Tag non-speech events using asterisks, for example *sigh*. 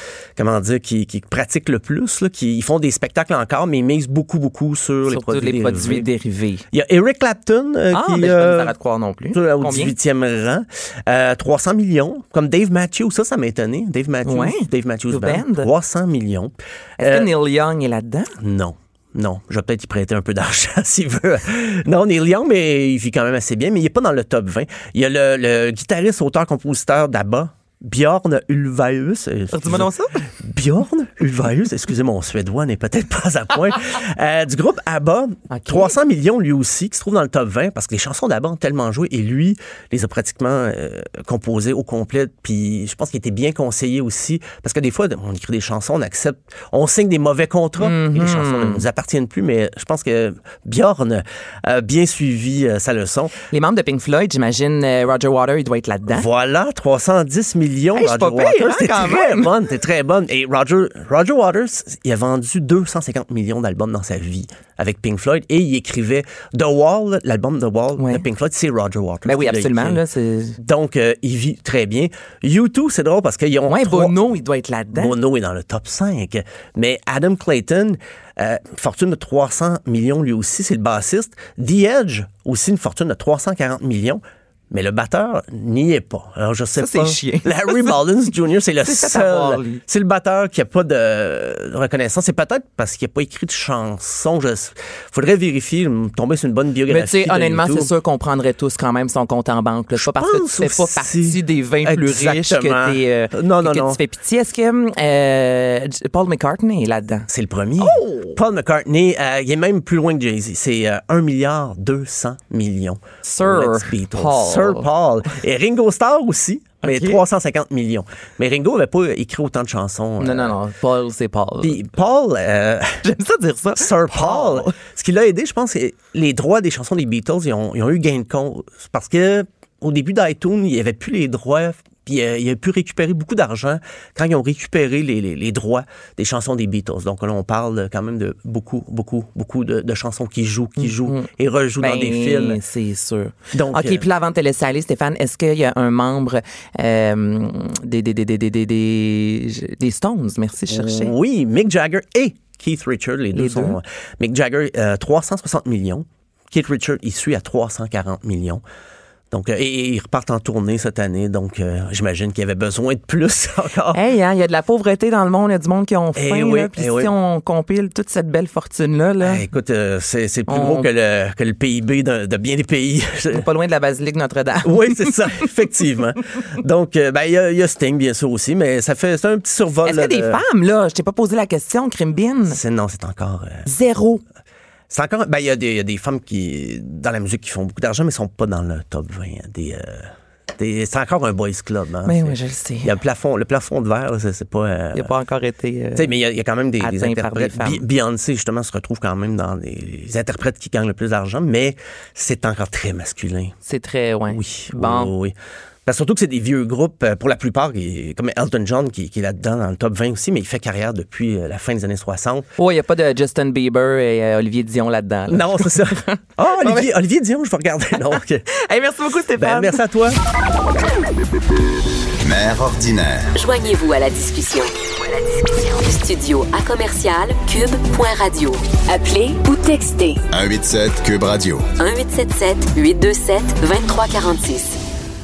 comment dire qui, qui pratique le plus. Là, qui, ils font des spectacles encore, mais ils misent beaucoup beaucoup sur les Surtout produits. les dérivés. produits dérivés. Il y a Eric Clapton euh, Ah, qui ben, j'ai pas de euh, misère à te croire non plus. sur- au Combien? 18e rang. Euh, 300 millions. Comme Dave Matthews, ça, ça m'a étonné. Dave Matthews. Ouais. Dave Matthews Le Band. band. 300 millions. Est-ce Euh, que Neil Young est là-dedans? non. Non, je vais peut-être y prêter un peu d'argent *laughs* s'il veut. Non, Neil Young, mais il vit quand même assez bien, mais il n'est pas dans le top 20. Il y a le, le guitariste, auteur, compositeur d'ABBA, Bjorn Ulvaeus. euh, Dis-moi donc ça. Bjorn Ulvaeus, excusez mon suédois n'est peut-être pas *laughs* à point, euh, du groupe ABBA, Ok. 300 millions lui aussi, qui se trouve dans le top 20 parce que les chansons d'ABBA ont tellement joué et lui les a pratiquement euh, composées au complet. Puis je pense qu'il était bien conseillé aussi parce que des fois, on écrit des chansons, on accepte, on signe des mauvais contrats et Mhm. les chansons ne nous appartiennent plus, mais je pense que Bjorn a bien suivi euh, sa leçon. Les membres de Pink Floyd, j'imagine euh, Roger Water, il doit être là-dedans. Voilà, 310 Hein? millions. Hey, je suis pas Roger pire, hein, Waters, t'es quand très même. bonne, t'es très bonne. Et Roger, Roger Waters, il a vendu 250 millions d'albums dans sa vie avec Pink Floyd et il écrivait The Wall, l'album The Wall Ouais. de Pink Floyd, c'est Roger Waters. Ben oui, qui l'a absolument. écrit. Là, c'est... Donc, euh, il vit très bien. U2, c'est drôle parce qu'ils ont Ouais, trois- Bono, il doit être là-dedans. Bono est dans le top 5. Mais Adam Clayton, euh, fortune de 300 millions lui aussi, c'est le bassiste. The Edge, aussi une fortune de 340 millions. Mais le batteur n'y est pas. Alors, je sais Ça, c'est *laughs* pas. chiant. Larry Mullins Jr., c'est le C'est fait avoir, seul. lui. C'est le batteur qui a pas de reconnaissance. C'est peut-être parce qu'il n'a pas écrit de chanson. Je... Faudrait vérifier, me tomber sur une bonne biographie. Mais tu sais, de honnêtement, YouTube. c'est sûr qu'on prendrait tous quand même son compte en banque. là. C'est pas parce que tu pense fais pas aussi. partie des 20 plus riches que, Exactement. t'es, euh, Non, non, que non. tu fais pitié. Est-ce que euh, J- Paul McCartney est là-dedans? C'est le premier. Oh! Paul McCartney, euh, il est même plus loin que Jay-Z. C'est euh, 1 milliard 200 millions. Sir pour l'ex- Beatles. Paul. Sir Paul. Et Ringo Starr aussi, mais Ok. 350 millions. Mais Ringo n'avait pas écrit autant de chansons. euh. Non, non, non. Paul, c'est Paul. Puis Paul, euh, *laughs* J'aime ça dire ça. Sir Paul, ce qui l'a aidé, je pense, c'est les droits des chansons des Beatles, ils ont, ils ont eu gain de cause. Parce que au début d'iTunes, il n'y avait plus les droits, puis euh, il a pu récupérer beaucoup d'argent quand ils ont récupéré les, les- les droits des chansons des Beatles. Donc là, on parle quand même de beaucoup, beaucoup, beaucoup de, de chansons qui jouent, Mm, qui jouent et rejouent Ben, dans des films. C'est sûr. Donc, OK, euh, puis là, avant de te laisser aller, Stéphane, est-ce qu'il y a un membre euh, des, des, des, des, des, des, des- des Stones? Merci, je cherchais. Euh, Oui, Mick Jagger et Keith Richard, les deux, sont. Mick Jagger, euh, 360 millions. Keith Richard, il suit à 340 millions. Donc, euh, et, et ils repartent en tournée cette année. Donc, euh, j'imagine qu'il y avait besoin de plus *laughs* encore. Hey, hein, il y a de la pauvreté dans le monde, il y a du monde qui ont Eh faim. oui, là, puis eh si oui. on compile toute cette belle fortune-là, là, Ah, écoute, euh, c'est c'est plus On- gros que le, que le PIB de, de bien des pays. *laughs* *laughs* on est pas loin de la basilique Notre-Dame. oui, c'est ça, effectivement. Donc, euh, ben, il y, a- il y a Sting, bien sûr, aussi, mais ça fait c'est un petit survol. Est-ce là, que des de- femmes, là, je t'ai pas posé la question, Crimbin? C'est- Non, c'est encore. euh, Zéro. C'est encore. Ben, il y, a des- il y a des femmes qui, dans la musique qui font beaucoup d'argent, mais ne sont pas dans le top 20. hein, Des, euh, des- c'est encore un boys club. hein, Mais c'est- oui, Ben je le sais. Il y a le plafond, le plafond de verre, là, c'est, c'est pas. euh, Il n'a pas encore été. euh, tu sais, mais il y, a, il y a quand même des, des Atteint par des interprètes. femmes. Bi- Beyoncé, justement, se retrouve quand même dans des les interprètes qui gagnent le plus d'argent, mais c'est encore très masculin. C'est très, ouais. Oui, Bon. oui, oui. Parce surtout que c'est des vieux groupes, euh, pour la plupart, qui- comme Elton John, qui, qui est là-dedans dans le top 20 aussi, mais il fait carrière depuis euh, la fin des années 60. Oh, il n'y a pas de Justin Bieber et euh, Olivier Dion là-dedans. là. Non, *laughs* c'est ça. Ah, ben Olivier, Olivier Dion, je vais regarder. Non, ok. Hey, merci beaucoup, Stéphane. Ben, merci à toi. Mère ordinaire. Joignez-vous à la discussion. Studio à commercial cube.radio. Appelez ou textez 187 Cube Radio. 1877 827 2346.